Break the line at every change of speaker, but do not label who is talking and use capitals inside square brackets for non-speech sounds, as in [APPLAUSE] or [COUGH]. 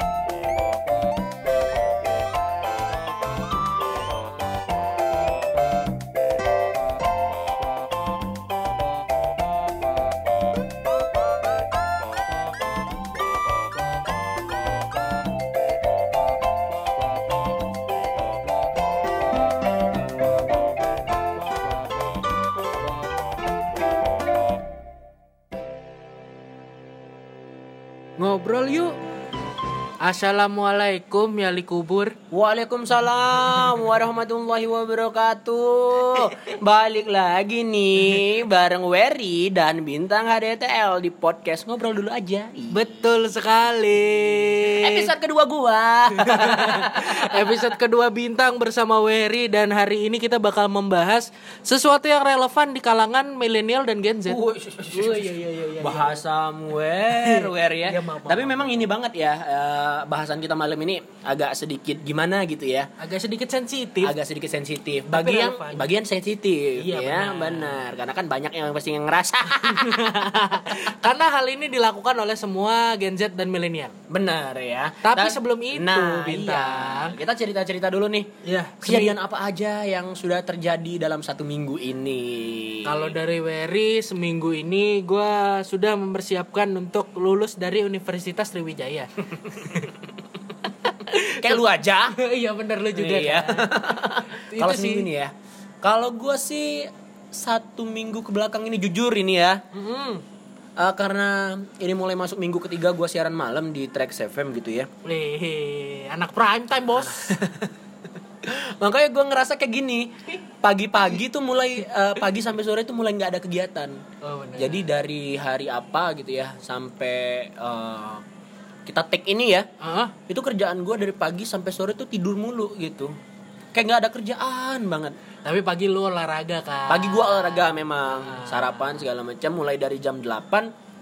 Ngobrol yuk. Assalamualaikum ya li kubur.
[LAUGHS] Waalaikumsalam warahmatullahi wabarakatuh. Balik lagi nih bareng Wery dan Bintang HDTL di podcast ngobrol dulu aja.
Betul
[LAUGHS]
sekali.
Episode kedua [LAUGHS] gua.
Episode kedua bintang bersama Wery dan hari ini kita bakal membahas sesuatu yang relevan di kalangan milenial dan Gen
Uh.
Z.
iya, Bahasamu wer wer ya. Tapi memang ini banget ya eh, bahasan kita malam ini agak sedikit gimana gitu ya.
Agak sedikit sensitif.
agak sedikit sensitif bagi yang
relevan.
bagian sensitif
Iya,
ya benar. karena kan banyak yang pasti yang ngerasa
Karena hal ini dilakukan oleh semua Gen Z dan milenial.
benar ya
Tapi
Dan-
sebelum itu,
nah,
Bintang.
iya. kita cerita cerita dulu nih
Iya.
kejadian apa aja yang sudah terjadi dalam satu minggu ini
Kalau dari Wery seminggu ini gue sudah mempersiapkan untuk lulus dari Universitas Sriwijaya.
kayak lu aja
[LAUGHS] iya bener lu juga [LAUGHS] ya.
Iya.
Itu
Kalau
sih.
seminggu ini ya. Kalau gue sih satu minggu ke belakang ini jujur ini ya. Eh, karena ini mulai masuk minggu ketiga gue siaran malam di Trax FM gitu ya.
anak prime time bos.
[LAUGHS] Makanya gue ngerasa kayak gini. Pagi-pagi tuh mulai eh, pagi sampai sore tuh mulai nggak ada kegiatan.
[LAUGHS] Oh, bener.
Jadi dari hari apa gitu ya sampai eh, kita take ini ya.
Heeh.
Itu kerjaan gue dari pagi sampai sore tuh tidur mulu gitu. Kayak nggak ada kerjaan banget.
Tapi pagi lu olahraga kan.
Pagi gua olahraga memang, sarapan segala macam mulai dari jam 8 eh